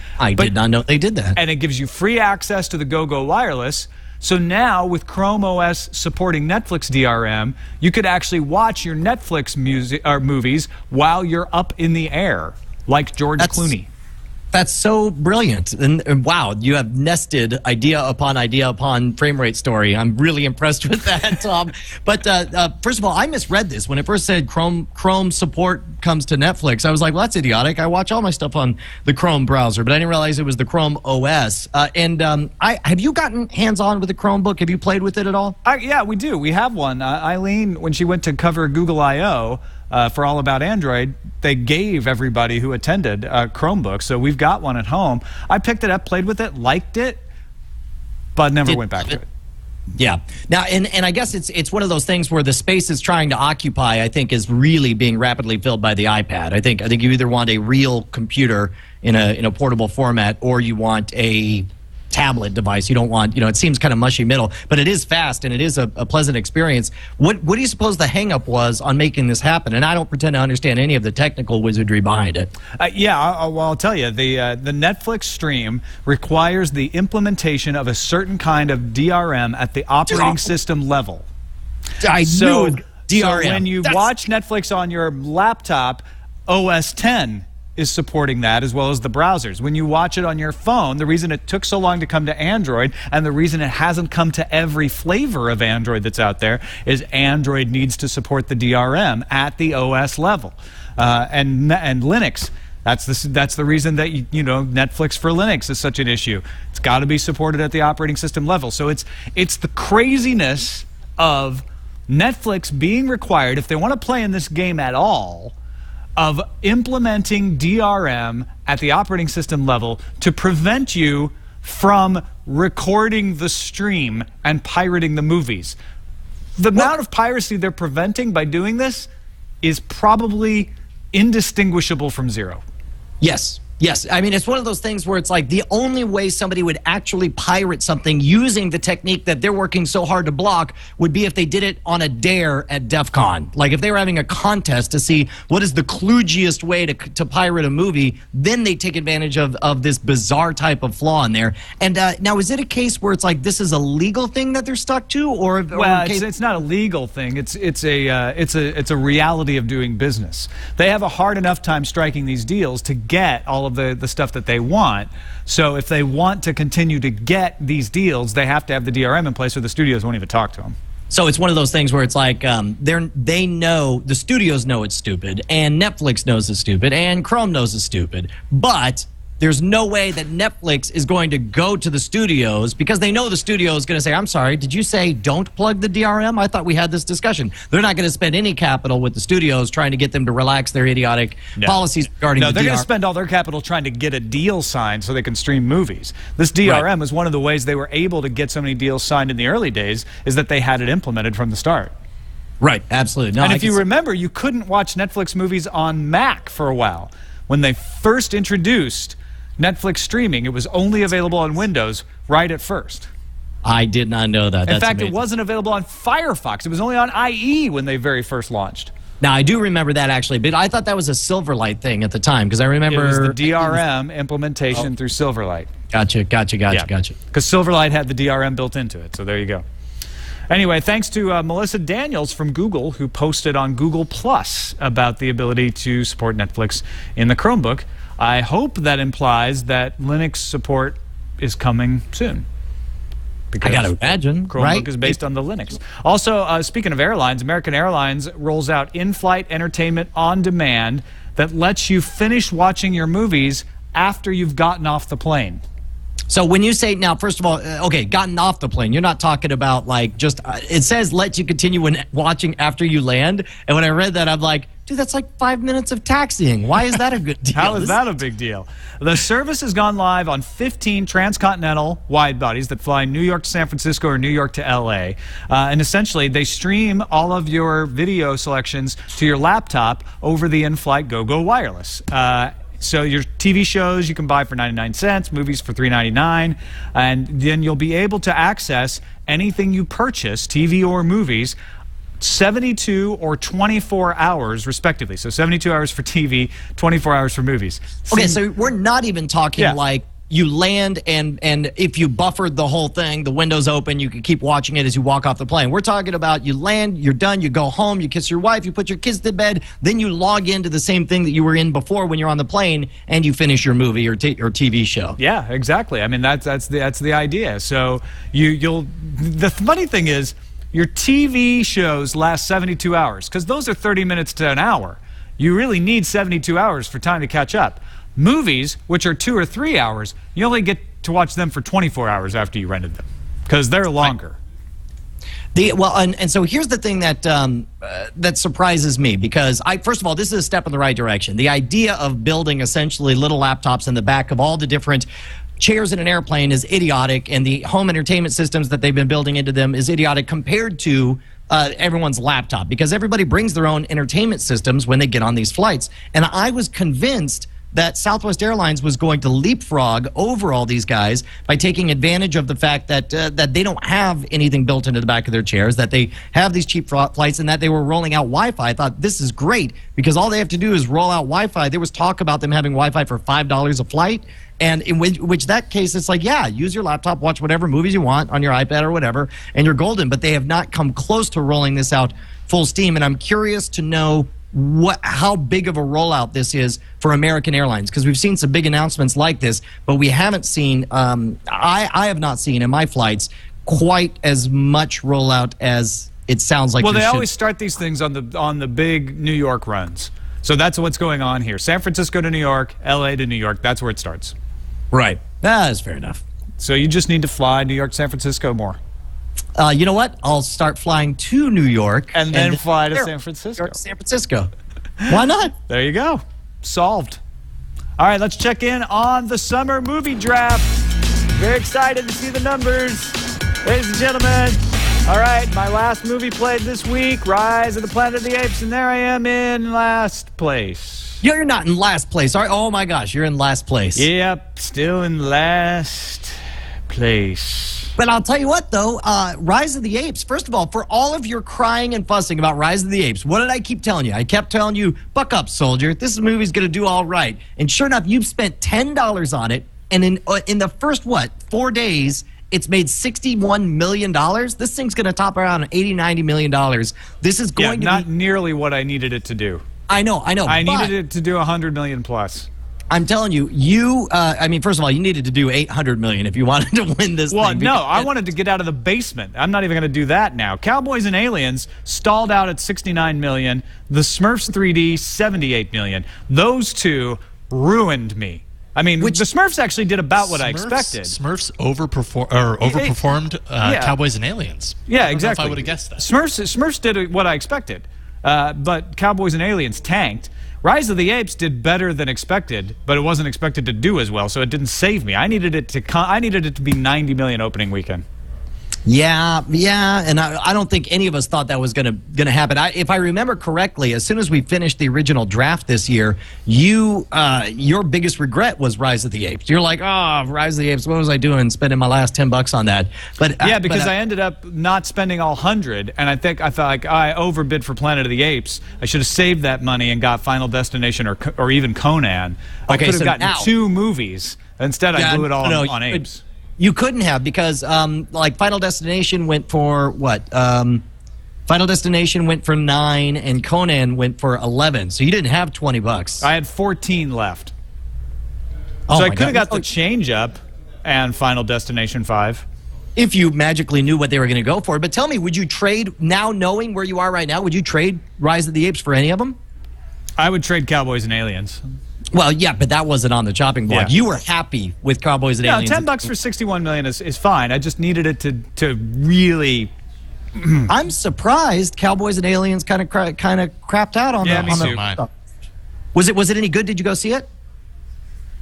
I But- did not know they did that. and it gives you free access to the GoGo Wireless. So now, with Chrome OS supporting Netflix DRM, you could actually watch your Netflix music or movies while you're up in the air, like George That's- Clooney. That's so brilliant. And, and wow, you have nested idea upon idea upon frame rate story. I'm really impressed with that, Tom. but uh, uh, first of all, I misread this. When it first said Chrome Chrome support comes to Netflix, I was like, well, that's idiotic. I watch all my stuff on the Chrome browser, but I didn't realize it was the Chrome OS. Uh, and um, I have you gotten hands on with the Chromebook? Have you played with it at all? Uh, yeah, we do. We have one. Uh, Eileen, when she went to cover Google I/O uh, for All About Android, they gave everybody who attended a Chromebook. So we've got one at home. I picked it up, played with it, liked it, but never Did went back to it. it. Yeah. Now, and, and I guess it's it's one of those things where the space is trying to occupy. I think is really being rapidly filled by the iPad. I think I think you either want a real computer in a in a portable format, or you want a tablet device. You don't want you know. It seems kind of mushy middle, but it is fast and it is a, a pleasant experience. What what do you suppose the hangup was on making this happen? And I don't pretend to understand any of the technical wizardry behind it. Uh, yeah, I'll, well, I'll tell you. The uh, the Netflix stream requires the implementation of a certain kind of DRM at the operating system level. I So, knew so DRM. when you That's- watch Netflix on your laptop, OS 10 is supporting that as well as the browsers. When you watch it on your phone, the reason it took so long to come to Android and the reason it hasn't come to every flavor of Android that's out there is Android needs to support the DRM at the OS level. Uh, and and Linux that's the, that's the reason that you, you know Netflix for Linux is such an issue. It's got to be supported at the operating system level. So it's it's the craziness of Netflix being required if they want to play in this game at all of implementing DRM at the operating system level to prevent you from recording the stream and pirating the movies. The amount of piracy they're preventing by doing this is probably indistinguishable from zero. Yes. Yes. I mean, it's one of those things where it's like the only way somebody would actually pirate something using the technique that they're working so hard to block would be if they did it on a dare at DEF CON. Like if they were having a contest to see what is the kludgiest way to, to pirate a movie, then they take advantage of, of this bizarre type of flaw in there. And uh, now, is it a case where it's like this is a legal thing that they're stuck to? Or, or Well, case- it's, it's not a legal thing. It's it's a uh, it's a it's a reality of doing business. They have a hard enough time striking these deals to get all of the the stuff that they want. So if they want to continue to get these deals, they have to have the DRM in place, or the studios won't even talk to them. So it's one of those things where it's like um, they're they know the studios know it's stupid, and Netflix knows it's stupid, and Chrome knows it's stupid, but there's no way that Netflix is going to go to the studios because they know the studio is going to say, "I'm sorry, did you say don't plug the DRM? I thought we had this discussion." They're not going to spend any capital with the studios trying to get them to relax their idiotic policies regarding No, the they're going to spend all their capital trying to get a deal signed so they can stream movies. This DRM Right. is one of the ways they were able to get so many deals signed in the early days is that they had it implemented from the start. right, absolutely. No, and I if you see- remember, you couldn't watch Netflix movies on Mac for a while. When they first introduced Netflix streaming, it was only available on Windows right at first. I did not know that. In That's fact, amazing. it wasn't available on Firefox. It was only on IE when they very first launched. Now I do remember that actually, but I thought that was a Silverlight thing at the time because I remember It was the DRM implementation through Silverlight. Gotcha, gotcha, gotcha, gotcha. Because Silverlight had the DRM built into it. So there you go. Anyway, thanks to uh, Melissa Daniels from Google, who posted on Google Plus about the ability to support Netflix in the Chromebook. I hope that implies that Linux support is coming soon. Because I got to imagine, Chromebook right? is based on the Linux. Also, uh, speaking of airlines, American Airlines rolls out in-flight entertainment on demand that lets you finish watching your movies after you've gotten off the plane. So when you say now, first of all, uh, okay, gotten off the plane, you're not talking about like just. Uh, it says let you continue when watching after you land, and when I read that, I'm like, dude, that's like five minutes of taxiing. Why is that a good deal? How is that a big deal? The service has gone live on 15 transcontinental wide bodies that fly New York to San Francisco or New York to LA. Uh, and essentially, they stream all of your video selections to your laptop over the in flight GoGo wireless. Uh, So your TV shows you can buy for 99 cents, movies for 3.99, and then you'll be able to access anything you purchase, TV or movies, 72 or 24 hours respectively. So 72 hours for TV, 24 hours for movies. Okay, so we're not even talking Yeah. like you land and and if you buffered the whole thing, the window's open, you can keep watching it as you walk off the plane. We're talking about you land, you're done, you go home, you kiss your wife, you put your kids to bed, then you log into the same thing that you were in before when you're on the plane, and you finish your movie or, t- or TV show. Yeah, exactly. I mean, that's that's the that's the idea. So you you'll the funny thing is your TV shows last 72 hours because those are 30 minutes to an hour. You really need 72 hours for time to catch up. Movies, which are two or three hours, you only get to watch them for 24 hours after you rented them because they're longer. The well, and, and so here's the thing that um, uh, that surprises me because I first of all, this is a step in the right direction. The idea of building essentially little laptops in the back of all the different chairs in an airplane is idiotic, and the home entertainment systems that they've been building into them is idiotic compared to. Uh, everyone's laptop because everybody brings their own entertainment systems when they get on these flights. And I was convinced that Southwest Airlines was going to leapfrog over all these guys by taking advantage of the fact that uh, that they don't have anything built into the back of their chairs, that they have these cheap flights, and that they were rolling out Wi-Fi. I thought this is great because all they have to do is roll out Wi-Fi. There was talk about them having Wi-Fi for five dollars a flight. And in which, which that case, it's like, yeah, use your laptop, watch whatever movies you want on your iPad or whatever, and you're golden. But they have not come close to rolling this out full steam. And I'm curious to know what how big of a rollout this is for American Airlines because we've seen some big announcements like this, but we haven't seen. Um, I I have not seen in my flights quite as much rollout as it sounds like. well, they should. always start these things on the on the big New York runs. So that's what's going on here. San Francisco to New York, LA to New York. That's where it starts. right. That is fair enough. So you just need to fly New York, San Francisco more. Uh, you know what? I'll start flying to New York And then fly to there, San Francisco. York, San Francisco. Why not? There you go. Solved. All right, let's check in on the summer movie draft. Very excited to see the numbers. Ladies and gentlemen. All right, my last movie played this week, Rise of the Planet of the Apes, and there I am in last place. You're not in last place. All right. Oh my gosh, you're in last place. Yep, still in last place. But I'll tell you what, though, uh, Rise of the Apes. First of all, for all of your crying and fussing about Rise of the Apes, what did I keep telling you? I kept telling you, "Buck up, soldier. This movie's going to do all right." And sure enough, you've spent ten dollars on it, and in uh, in the first what four days, it's made sixty-one million dollars. This thing's going to top around $80, 90 million dollars. This is Yeah, going to not be. nearly what I needed it to do. I know, I know. I needed it to do 100 million plus. I'm telling you, you. Uh, I mean, first of all, you needed to do 800 million if you wanted to win this. Well, thing no, because- I wanted to get out of the basement. I'm not even going to do that now. Cowboys and Aliens stalled out at 69 million. The Smurfs 3D 78 million. Those two ruined me. I mean, Which- the Smurfs actually did about what I Smurfs- expected. Smurfs overperform or overperformed uh, yeah. Cowboys and Aliens. Yeah, I don't know exactly. If I would have guessed that. Smurfs, Smurfs did what I expected, uh, but Cowboys and Aliens tanked. Rise of the Apes did better than expected, but it wasn't expected to do as well, so it didn't save me. I needed it to. Con- I needed it to be 90 million opening weekend. Yeah, yeah, and I, I don't think any of us thought that was gonna gonna happen. I, if I remember correctly, as soon as we finished the original draft this year, you uh, your biggest regret was Rise of the Apes. You're like, oh, Rise of the Apes. What was I doing spending my last ten bucks on that? But uh, Yeah, because but, uh, I ended up not spending all hundred, and I think I thought like I overbid for Planet of the Apes. I should have saved that money and got Final Destination or or even Conan. I Okay, could have so gotten now- two movies. Instead, I blew it all no, on, on apes. You couldn't have because, um, like, Final Destination went for what? Um, Final Destination went for nine, and Conan went for eleven. So you didn't have twenty bucks. I had 14 left, Oh so I could have got the change up and Final Destination Five. if you magically knew what they were going to go for. But tell me, would you trade now, knowing where you are right now? Would you trade Rise of the Apes for any of them? I would trade Cowboys and Aliens. Well, yeah, but that wasn't on the chopping block. Yeah. You were happy with Cowboys and Yeah, Aliens. 10 bucks for 61 million is, is fine. I just needed it to to really. I'm surprised Cowboys and Aliens kind of cra- kind of crapped out on Yeah, the. me on the too. Was it was it any good? Did you go see it?